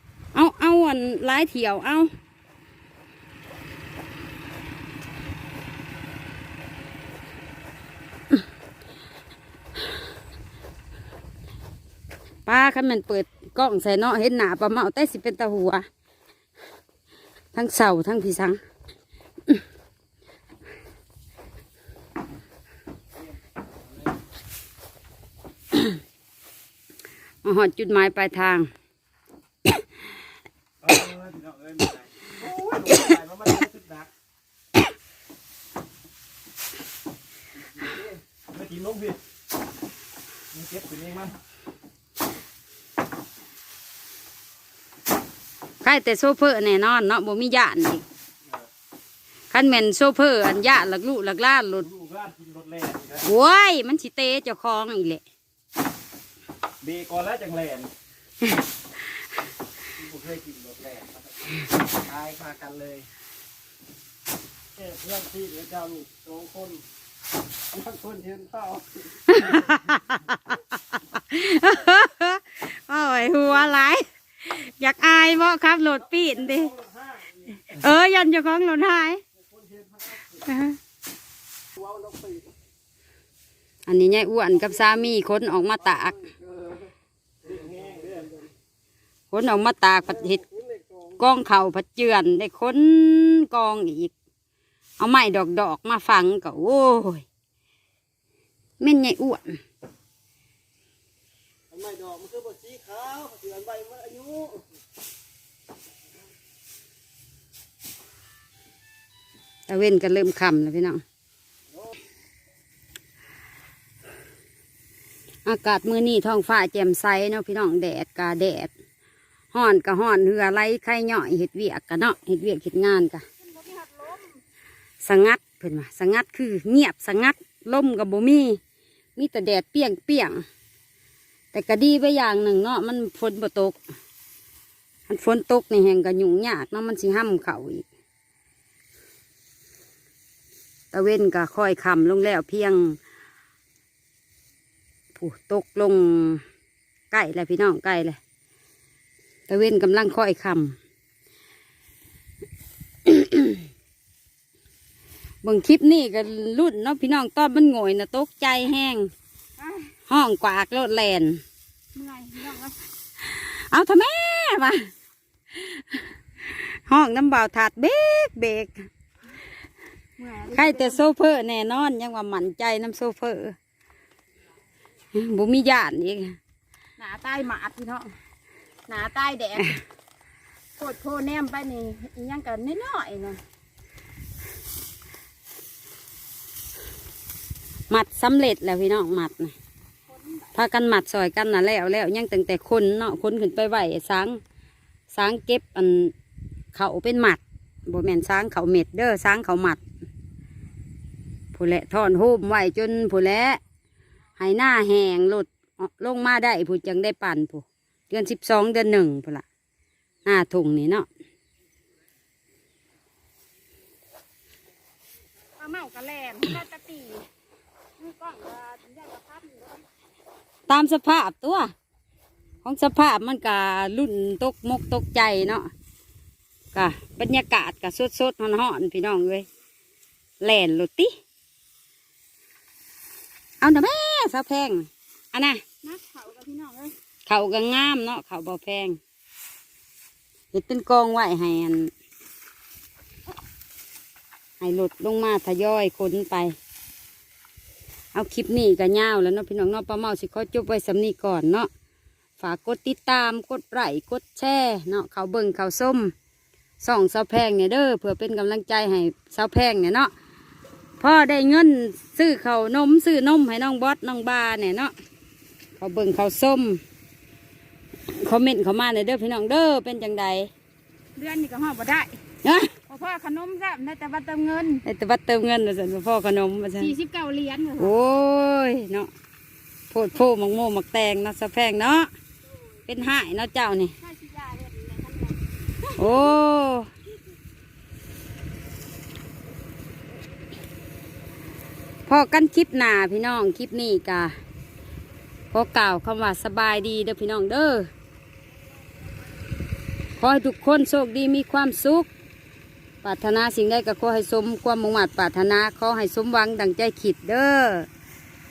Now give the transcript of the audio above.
เอาเอาอันหลายเถี่ยวเอา ป้าคันมันเปิดกล้องใส่เนาะเห็นหนาปลาเมาแต่สิเป็นตาหัว ทั้งเสาทั้งผีสังมาหอดจุดหมายปลายทาง เออพี่น้องเอ้ยไม่ได้โอ้ยลงไปมันมันรู้สึกหนักไม่กินลงพี่มันเจ็บตัวเองมัน ใคร แต่โซเฟอร์แน่นอนเนาะบ่มีญาติอีกคันแม่นโซเฟอร์อันญาติหลักลูกหลักล้านหลุดลูกร้านกินรถแล่นี่นะโว้ยมันสิเตะเจ้าของอีกแหละเบรกก่อนแล้วจังแลนผมเคยกินรถแล่ตายคากันเลยเอ๊ะเพื่อนที่เดี๋ยวเจ้าลูกสองคนบางคนเห็นเท่าโอ้ยหัวไหลาย อยากอายบ่ครับโหลดปีนดิเออยันเจ้าของโหลดหายอันนี้ยายอ้วนกับสามีคนออกมาตากคนออกมาตากผัดเห็ดกองเข่าผัดเจือนได้ค้นกองอีก เอาไม้ดอกดอกมาฝังก็โอ้ยแม่นยายอ้วน ทำไมดอกมันคือบสีขาวเสือนใบมันอายุตะเว้นก็เริ่มคำแล้วพี่น้องอากาศมื้อนี้ท้องฟ้าแจ่มใสเนาะพี่น้องแดดกาแดดห้อนกะห้อนเหือไหลไข่ย่อยเห็ดเวียกกะเนาะเห็ดเวียกเห็ดงานกะสงัดเพิ่นว่าสงัดคือเงียบสงัดลมกับบ่มีมีแต่แดดเปียงเปียง แต่ก็ดีไปอย่างหนึ่งเนาะมันฝนบ่ตก มันฝนตกในแห่งก็ยุ่งยากเนาะมันสิห้ำเขาอีกตะเว้นก็ค่อยคำลงแล้วเพียงผู้ตกลงใกล้แล้วพี่น้องใกล้เลยตะเว้นกำลังค่อยคำเบิ่งคลิปนี่ก็รุ่นเนาะพี่น้องตอนมันโง่อยนะตกใจแห้งอ้ายห้องกวากโลดแลน เมื่อยพี่น้องเอ้ยเอาทำไมมาห้องน้ำเบาถาดเบรกเบรกเมื่อยใครแต่โซเฟอร์แน่นอนยังว่ามั่นใจน้ำโซเฟอร์บุมีญาติอีกหนาใต้หมาดพี่น้องหนาใต้แดดโคตรโพแนมไปนี่อีหยังกันน้อยๆนะหมัดสำเร็จแล้วพี่น้องหมัดนะ พากันหมัดซอยกันนะแล้วแล้วยังตั้งแต่คนเนาะคนขึ้นไปไหวสางสางเก็บอันเขาเป็นหมัดโบแมนสางเขาเม็ดเด้อสางเขาหมัดผู้แหละทอนโฮมไหวจนผู้แหละให้หน้าแหงหลุดลงมาได้ผู้จังได้ปั่นผู้เดือนสิบสองเดือนหนึ่งผู้ละหน้าถุงนี่เนาะปลาเมากระแลนปลาตะตีมือกล้องว่าได้กระพับอยู่แล้ว ตามสภาพตัว ของสภาพมันกะรุ่นตกมกตกใจเนาะกะบรรยากาศกะสดสดๆฮ้อนๆพี่น้องเลยแหลนรถติ เอาหน่ะแม่สาวแพงอันน่ะนักเขากับพี่น้องเอ้ยเขาก็งามเนาะเขาบ่แพงเห็ดเป็นกองไว้ให้อันให้หลุดลงมาทยอยขนไป เอาคลิปนี้ก็ยาวแล้วเนาะพี่น้องเนาะป้าเมาสิขอจบไว้สำนีก่อนเนาะฝากกดติดตามกดไลค์กดแชร์เนาะเขาเบิ่งเขาส้มส่องสาวแพงเนี่ยเด้อเพื่อเป็นกำลังใจให้สาวแพงเนี่ยเนาะพ่อได้เงินซื้อเขานมซื้อนมให้น้องบอสน้องบาเนี่ยเนาะเขาเบิ่งเขาส้มคอมเมนต์เข้ามาในอยเด้อพี่น้องเด้อเป็นจังใดเดือนนี้ก็ห่อบ่ได้ นะเพราะพ่อขนมแซ่บในแต่ว่าเติมเงินไอ้ตะบัดเติมเงินมาสั่นพ่อขนมมาสั่นสี่สิบเก้าเหรียญเหรอโอ้ยเนาะโพดโพมักโมมักแตงเนาะสะแพงเนาะเป็นหายเนาะเจ้านี่ใช่สิยาเนี่ยนะท่านเนี่ยโอ้พอกันคลิปหน้าพี่น้องคลิปนี้กะขอกล่าวคำว่าสบายดีเด้อพี่น้องเด้อขอให้ทุกคนโชคดีมีความสุข ปรารถนาสิ่งใดก็ขอให้สมความมุ่งมั่นปรารถนาขอให้สมหวังดังใจคิดเด้อ